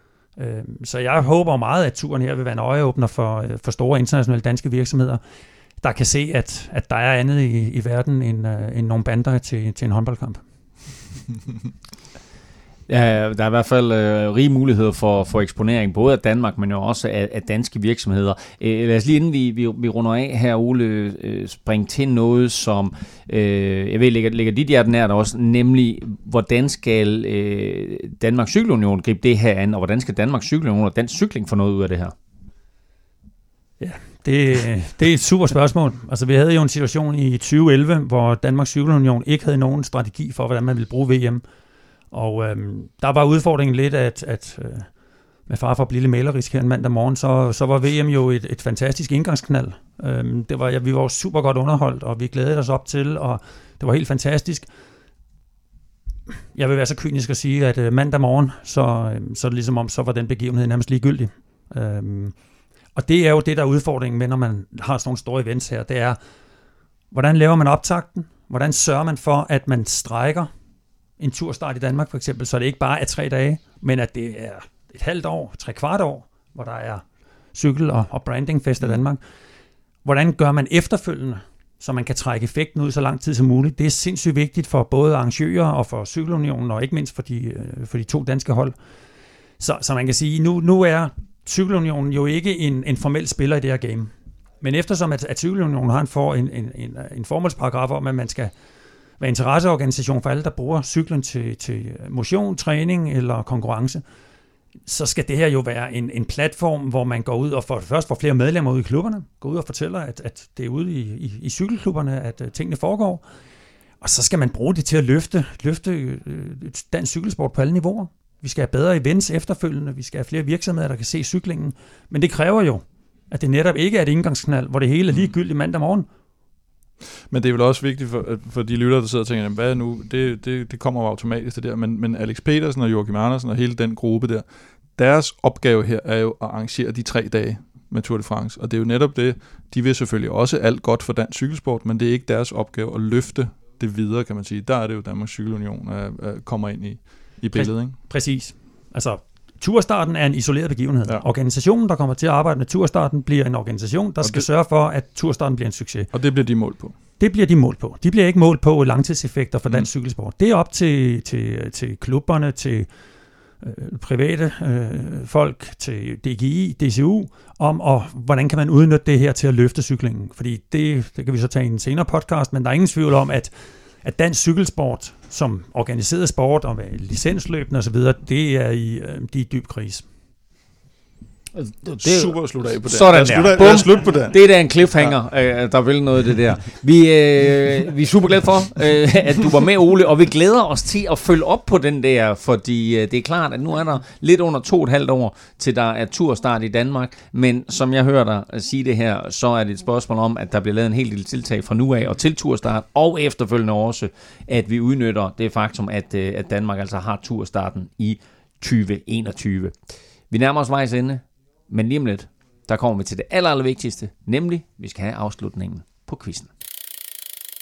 Øh, så jeg håber meget, at turen her vil være en øjeåbner for, øh, for store internationale danske virksomheder, der kan se, at, at der er andet i, i verden end, øh, end nogle bander til, til en håndboldkamp. Ja, der er i hvert fald øh, rige muligheder for, for eksponering, både af Danmark, men jo også af, af danske virksomheder. Øh, lad os lige inden vi, vi, vi runder af her, Ole, øh, springe til noget, som øh, jeg ved, ligger, ligger dit hjerte nært også, nemlig hvordan skal øh, Danmarks Cykelunion gribe det her an, og hvordan skal Danmarks Cykelunion og dansk cykling få noget ud af det her? Ja, det, det er et super spørgsmål. Altså, vi havde jo en situation i 2011, hvor Danmarks Cykelunion ikke havde nogen strategi for, hvordan man ville bruge VM. Og øhm, der var udfordringen lidt, at, at øh, med far for at blive lidt malerisk her en mandag morgen, så, så var VM jo et, et fantastisk indgangsknald. Øhm, det var, ja, vi var jo super godt underholdt, og vi glædede os op til, og det var helt fantastisk. Jeg vil være så kynisk at sige, at øh, mandag morgen, så, øh, så er det ligesom om, så var den begivenhed nærmest ligegyldig. Øhm, og det er jo det, der er udfordringen med, når man har sådan nogle store events her, det er, hvordan laver man optakten? Hvordan sørger man for, at man strækker en turstart i Danmark for eksempel, så det ikke bare er tre dage, men at det er et halvt år, tre kvart år, hvor der er cykel- og, og brandingfest i mm. Danmark. Hvordan gør man efterfølgende, så man kan trække effekten ud så lang tid som muligt? Det er sindssygt vigtigt for både arrangører og for Cykelunionen, og ikke mindst for de, øh, for de to danske hold. Så, så man kan sige, nu, nu er Cykelunionen jo ikke en, en formel spiller i det her game. Men eftersom at, at Cykelunionen har en, for, en, en, en, en formålsparagraf om, at man skal være interesseorganisation for alle, der bruger cyklen til, til motion, træning eller konkurrence, så skal det her jo være en, en platform, hvor man går ud og for, først får flere medlemmer ud i klubberne, går ud og fortæller, at, at det er ude i, i, i cykelklubberne, at øh, tingene foregår. Og så skal man bruge det til at løfte, løfte øh, dansk cykelsport på alle niveauer. Vi skal have bedre events efterfølgende, vi skal have flere virksomheder, der kan se cyklingen. Men det kræver jo, at det netop ikke er et indgangsknald, hvor det hele er ligegyldigt mandag morgen, men det er vel også vigtigt for, for de lyttere, der sidder og tænker, hvad nu? Det, det, det kommer jo automatisk det der. Men, men Alex Petersen og Joachim Andersen og hele den gruppe der, deres opgave her er jo at arrangere de tre dage med Tour de France. Og det er jo netop det, de vil selvfølgelig også alt godt for dansk cykelsport, men det er ikke deres opgave at løfte det videre, kan man sige. Der er det jo Danmarks Cykelunion, der kommer ind i, i billedet. Ikke? Præcis. Altså, Turstarten er en isoleret begivenhed. Ja. Organisationen, der kommer til at arbejde med turstarten, bliver en organisation, der og skal det, sørge for, at turstarten bliver en succes. Og det bliver de målt på? Det bliver de målt på. De bliver ikke målt på langtidseffekter for mm. dansk cykelsport. Det er op til, til, til klubberne, til øh, private øh, folk, til DGI, DCU, om og hvordan kan man udnytte det her til at løfte cyklingen. Fordi det, det kan vi så tage i en senere podcast, men der er ingen tvivl om, at, at dansk cykelsport som organiseret sport og licensløbende osv., det er i, øh, de er i dyb krise. Det er super slutte af på det. Sådan der. af- lad os slutte på den. Det er da en cliffhanger, ja. øh, der vil noget af det der. Vi, øh, vi er super glade for, øh, at du var med, Ole, og vi glæder os til at følge op på den der, fordi øh, det er klart, at nu er der lidt under to og et halvt år, til der er turstart i Danmark, men som jeg hører dig sige det her, så er det et spørgsmål om, at der bliver lavet en helt lille tiltag fra nu af og til turstart, og efterfølgende også, at vi udnytter det faktum, at, øh, at Danmark altså har turstarten i 2021. Vi nærmer os vejs ende, men lige om lidt, der kommer vi til det aller, aller vigtigste, nemlig, vi skal have afslutningen på quizzen.